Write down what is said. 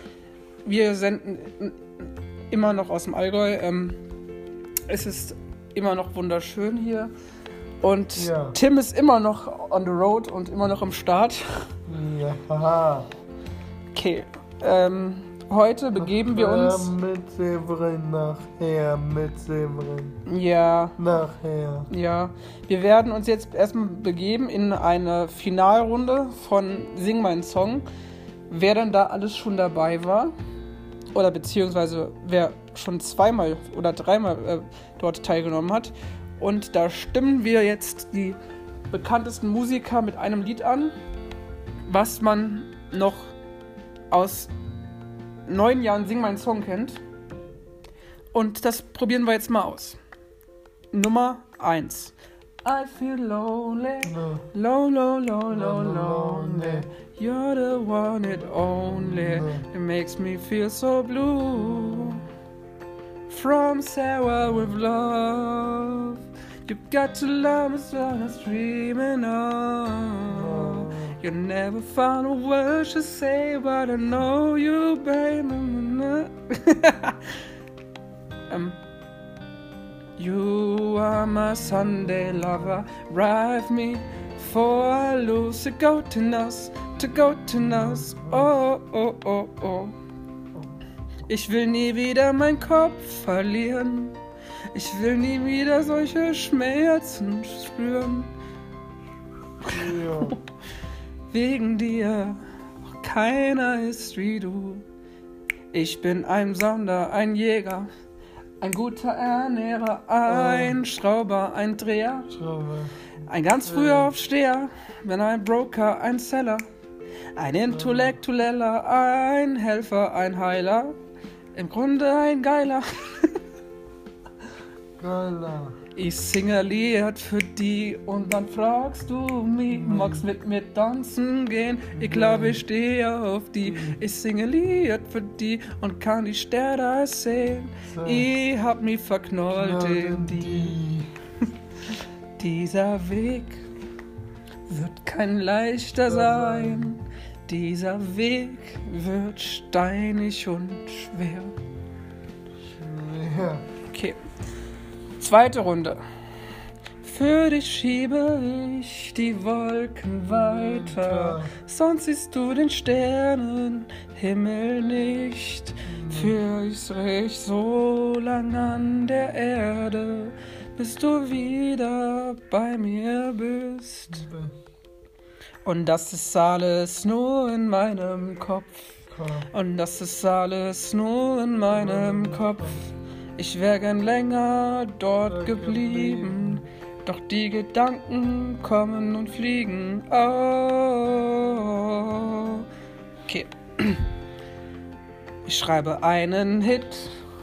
Wir senden immer noch aus dem Allgäu. Ähm, es ist immer noch wunderschön hier. Und Ja. Tim ist immer noch on the road und immer noch im Start. Ja. Okay. Ähm, heute begeben wir uns. Mit Severin nachher, mit Severin Ja, nachher. ja. Wir werden uns jetzt erstmal begeben in eine Finalrunde von Sing meinen Song. Wer dann da alles schon dabei war, oder beziehungsweise wer schon zweimal oder dreimal äh, dort teilgenommen hat. Und da stimmen wir jetzt die bekanntesten Musiker mit einem Lied an, was man noch aus neun Jahren Sing meinen Song kennt. Und das probieren wir jetzt mal aus. Nummer 1. I feel lonely, low, low, low, low, lonely. You're the one and only. It makes me feel so blue. From Sarah with love. You got to love me so I'm dreaming of. You never found a word to say, but I know you, baby. um, you are my Sunday lover. Drive me for I lose to go to us, to go to us. Oh, oh, oh, oh. Ich will nie wieder meinen Kopf verlieren. Ich will nie wieder solche Schmerzen spüren. Ja. Wegen dir, auch keiner ist wie du. Ich bin ein Sonder, ein Jäger, ein guter Ernährer, ein Schrauber, ein Dreher, Schraube. ein ganz früher Aufsteher, bin ein Broker, ein Seller, ein Intellektueller, ein Helfer, ein Heiler, im Grunde ein Geiler. Geiler. Ich singe ein Lied für die und dann fragst du mich, magst mit mir tanzen gehen? Ich glaube, ich stehe auf die. Ich singe ein Lied für die und kann die Sterne sehen. Ich hab mich verknallt in die. die. Dieser Weg wird kein leichter sein. Dieser Weg wird steinig und schwer. Ja. Zweite Runde. Für dich schiebe ich die Wolken weiter, sonst siehst du den Sternenhimmel nicht. Für ich so lang an der Erde, bis du wieder bei mir bist. Und das ist alles nur in meinem Kopf. Und das ist alles nur in meinem Kopf. Ich wäre gern länger dort geblieben, doch die Gedanken kommen und fliegen. Oh. Okay. Ich schreibe einen Hit,